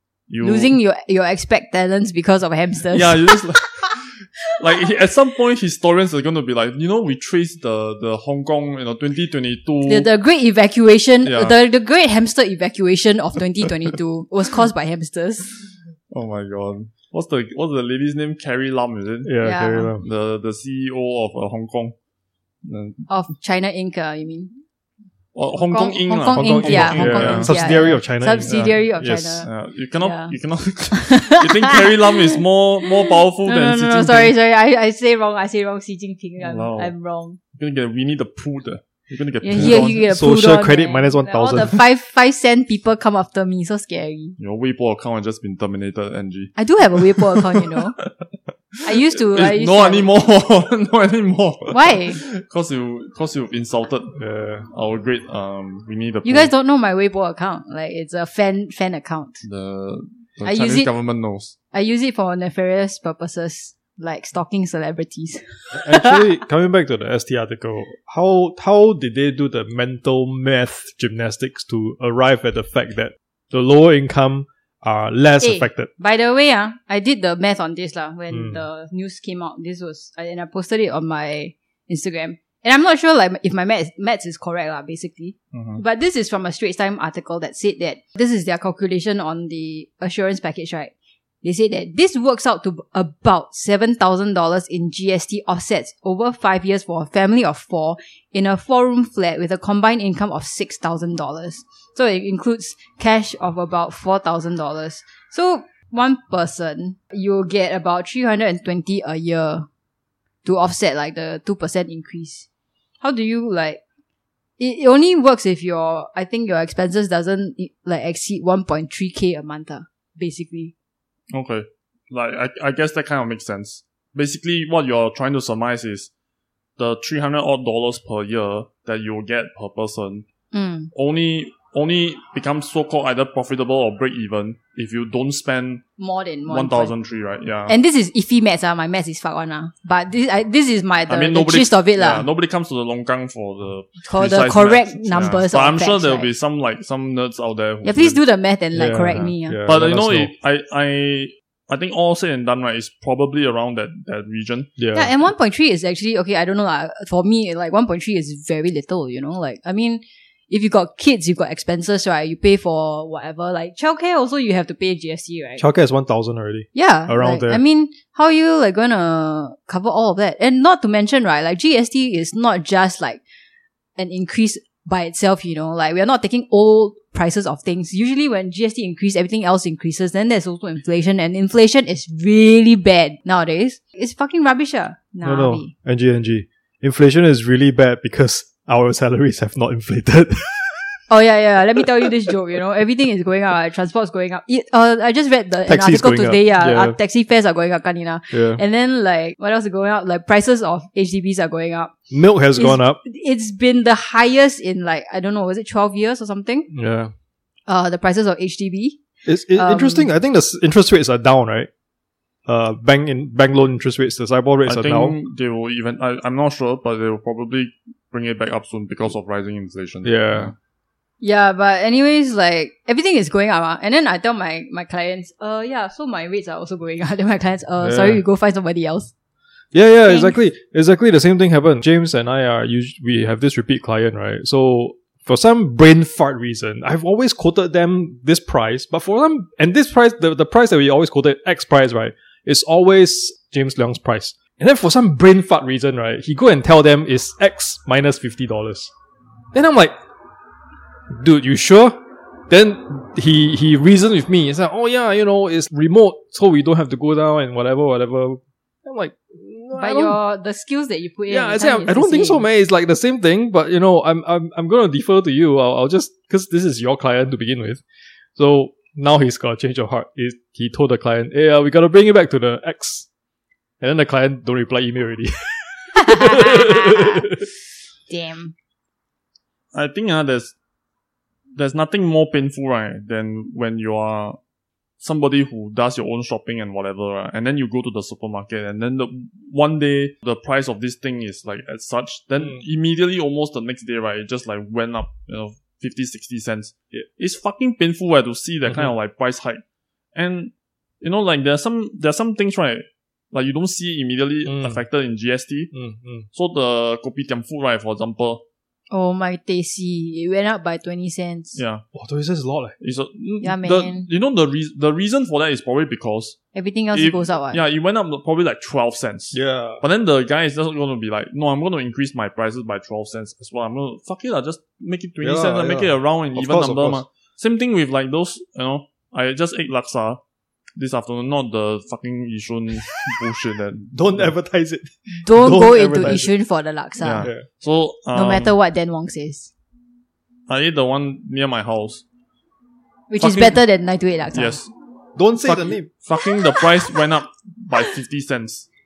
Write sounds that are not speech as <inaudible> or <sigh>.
You Losing your your expat talents because of hamsters. <laughs> Yeah, you just like, like he- at some point historians are going to be like, you know, we traced the the Hong Kong, you know, 2022. The, the great evacuation, Yeah. the, the great hamster evacuation of 2022 <laughs> was caused by hamsters. oh my god, what's the what's the lady's name? Carrie Lam, is it? Yeah. Yeah. carry on. The the CEO of uh, Hong Kong. Uh, Of China Inc., uh, you mean? well, Oh, Hong Kong Inc. lah. Hong Kong Inc. Yeah, Inc, Hong Kong yeah. Inc. Subsidiary yeah, of China yeah. Inc. Subsidiary of Yes. China. Yeah, you cannot, Yeah. you <laughs> cannot. you think Carrie Lam is more more powerful No, no, than no, Xi no, Jinping? sorry, sorry. I, I say wrong. I say wrong. Xi Jinping. I'm, Wow. I'm wrong. You're gonna get Winnie the Pooh. there. You're gonna get Yeah, pooed here on. he get Social pulled on, credit eh. minus Like, all 1,000. the five five cent people come after me. So scary. Your Weibo account has just been terminated, NG. I do have a Weibo account, you know. I used to. I Eh, used no to- anymore. <laughs> no anymore. <laughs> Why? <laughs> Cause you, cause you've insulted uh, Yeah. our great um Winnie the You Pooh. guys don't know my Weibo account. Like it's a fan fan account. the, the I use Chinese it- government knows. I use it for nefarious purposes, like stalking celebrities. Actually, coming back to the ST article, how how did they do the mental math gymnastics to arrive at the fact that the lower income are less Eh. affected? By the way, ah, I did the math on this lah when Mm. the news came out. This was I- and I posted it on my Instagram. And I'm not sure like if my maths, maths is correct lah, basically. Mhm. But this is from a Straits Time article that said that this is their calculation on the assurance package, right? They say that this works out to about $7,000 in GST offsets over five years for a family of four in a four room flat with a combined income of $6,000. So it includes cash of about $4,000. So one person, you'll get about 320 a year to offset like the 2% increase. How do you like it, it only works if your I think your expenses doesn't e- like exceed 1.3k a month, ah, basically. Okay, like I, I guess that kind of makes sense. Basically, what you're trying to surmise is the three hundred odd dollars per year that you'll get per person Mm. only only becomes so called either profitable or break even if you don't spend More than one 1.3. thousand three, right? Yeah. And this is iffy maths, ah. my maths is fuck one, ah. but this I, this is my the, I mean, the nobody, gist of it, yeah, lah. nobody comes to the Longkang for the for the precise correct maths. Yeah. numbers. But or I'm sure facts, there'll right? be some like some nerds out there. Who Yeah, please will- do the math and like Yeah, correct me. ah. But let you us know, it, I I I think all said and done, right, is probably around that that region. yeah. Yeah, and 1.3 is actually okay. I don't know. lah. For me, like 1.3 is very little, you know. Like, I mean, if you got kids, you got expenses, right? You pay for whatever. Like, childcare also, you have to pay GST, right? Childcare is one thousand already. Yeah. Around like, there. I mean, how you like gonna cover all of that? And not to mention, right, like GST is not just like an increase by itself, you know, like we are not taking all prices of things. Usually when GST increase, everything else increases, then there's also inflation and inflation is really bad nowadays. It's fucking rubbish. ah. No, no. Nabi. NG, NG. Inflation is really bad because our <laughs> salaries have not inflated. Oh yeah, yeah. Let me tell you this joke. You know, everything is going up. like, Transport's going up. It- uh, I just read the an Taxi is article going up. today. Yeah, Yeah. uh, taxi fares are going up, Kanina. yeah. And then like what else is going up? Like prices of HDBs are going up. Milk has Is- gone up. it's been the highest in like I don't know, was it twelve years or something? Yeah. Uh, the prices of HDB. It's it, Um, interesting. I think the s- interest rates are down, right? Uh, bank in bank loan interest rates, the SIBOR rates I are down. think they will even. I, I'm not sure, but they will probably bring it back up soon because of rising inflation. Yeah. Yeah, but anyways, like everything is going up, ah. and then I tell my my clients, uh, yeah, so my rates are also going up. <laughs> then my clients, uh, Yeah. sorry, you go find somebody else. Yeah, yeah, Thanks. exactly. Exactly the same thing happened. James and I are us- we have this repeat client, right? So for some brain fart reason, I've always quoted them this price, but for them and this price, the, the price that we always quoted, X price, right? It's always James Leong's price. And then for some brain fart reason, right, he go and tell them it's X minus fifty dollars. Then I'm like, dude, you sure? Then he he reasoned with me. He's like, oh yeah, you know, it's remote, so we don't have to go down and whatever, whatever. I'm like, no, I But don't your the skills that you put in. yeah, I, and say, I, time is I don't the think so, same. <laughs> man. It's like the same thing, but you know, I'm I'm, I'm gonna defer to you. I'll, I'll just because this is your client to begin with. So now he's got a change of heart. He, he told the client, "Hey, uh, we gotta bring it back to the X," and then the client don't reply email already. <laughs> <laughs> Damn. I think uh, there's there's nothing more painful right than when you are somebody who does your own shopping and whatever right, and then you go to the supermarket and then the one day the price of this thing is like as such then Mm. immediately almost the next day right it just like went up you know 50 60 cents it's fucking painful right, to see that Mm-hmm. kind of like price hike and you know like there's some there's some things right like you don't see immediately Mm. affected in GST Mm, mm. so the kopitiam food right for example Oh my tasty. It went up by 20 cents. yeah Oh, there is just a lot. eh. It's a, mm, Yeah, The, man. you know the re- the reason for that is probably because Everything else If- goes up. ah. what? yeah, it went up probably like twelve cents. Yeah. But then the guy is just going to be like, no, I'm going to increase my prices by twelve cents as well. I'm going to fuck it, lah, just make it twenty Yeah, cents, lah, make it yeah. a round and Of even course, of number. course. mah. Same thing with like those, you know, I just ate laksa this afternoon, not the fucking <laughs> Yishun bullshit that. Don't advertise it. Don't, Don't go into advertise Ishun for the laksa. Yeah. Yeah. So um, No matter what Dan Wong says. I ate the one near my house. Which is fucking- better than 928 laksa. Yes, Don't say Fuck the it. name. fucking the price went up by fifty cents.